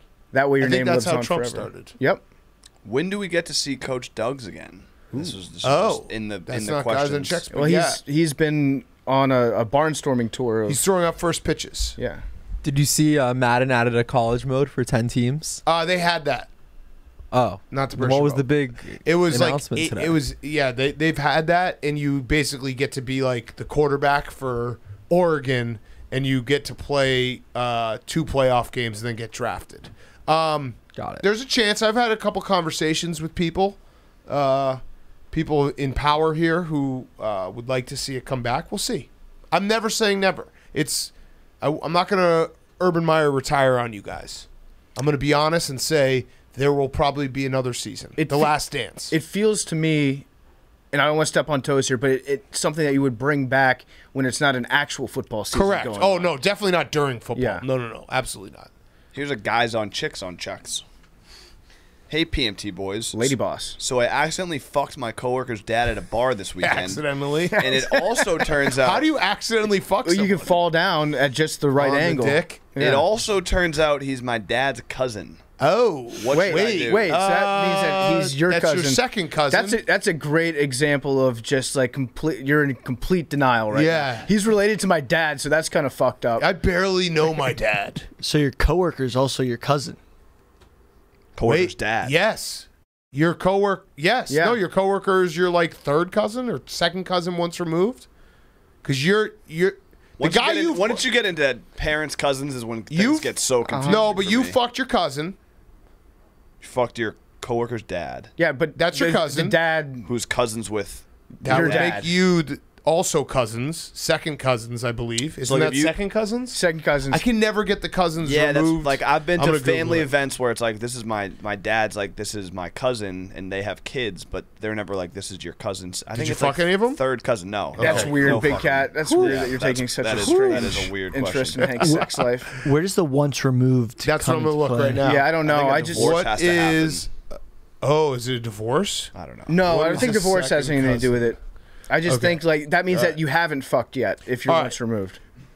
That way your I think name that's lives how on Trump forever. started. Yep. When do we get to see Coach Doug's again? This was, this was Oh, just in the that's in the not guys questions. and checks. Well, yeah, he's he's been on a, a barnstorming tour. Of, he's throwing up first pitches. yeah. Did you see uh, Madden added a college mode for 10 teams? Uh, they had that. Oh. Not to What was the big It was like it, today? it was yeah they they've had that and you basically get to be like the quarterback for Oregon and you get to play uh, two playoff games and then get drafted. Um, Got it. there's a chance I've had a couple conversations with people, uh, people in power here who uh, would like to see it come back. We'll see. I'm never saying never. It's I, I'm not gonna Urban Meyer retire on you guys. I'm gonna be honest and say there will probably be another season. It the fe- last dance. It feels to me, and I don't want to step on toes here, but it, it's something that you would bring back when it's not an actual football season. Correct. Going Oh on. no, definitely not during football. Yeah. No, no, no, absolutely not. Here's a guys on chicks on checks. Hey PMT boys. Lady boss. So I accidentally fucked my coworker's dad at a bar this weekend. Accidentally. And it also turns out How do you accidentally fuck Well, you can fall down at just the right On the angle. dick? Yeah. It also turns out he's my dad's cousin. Oh, What wait, should I wait, do? wait. So that means that he's your Uh, that's cousin. your second cousin. That's a, that's a great example of just like complete. You're in complete denial right Yeah. now. He's related to my dad, so that's kind of fucked up. I barely know my dad. So your coworker is also your cousin. Coworker's Wait, dad. Yes. Your coworker. Yes. Yeah. No, your coworker is your like third cousin or second cousin once removed. Because you're you're the Once guy you, get you. in, once you get into parents, cousins is when things You- get so uh-huh. confusing. no, but for you me. fucked your cousin. You fucked your coworker's dad, yeah, but That's your cousin. The dad. who's cousins with. That Your would dad. make you th- also cousins, second cousins, I believe. Isn't like that you- second cousins? Second cousins. I can never get the cousins Yeah, that's like I've been I'm to family events where it's like this is my my dad's like this is my cousin and they have kids, but they're never like this is your cousin's. I think you it's like fuck any of 'em? Third cousin, no. That's No, weird, no big fucking. cat. That's weird that you're that's- taking such that a is- strange that is a weird interest question. in Hank's sex life. Where does the once removed? That's what come I'm gonna look play? right now. Yeah, I don't know. think a I just divorce What has to is? Oh, is it a divorce? I don't know. no. What I don't think divorce has second anything to do with it. I just Okay. think like that means All that right. you haven't fucked yet if you're All right. once removed.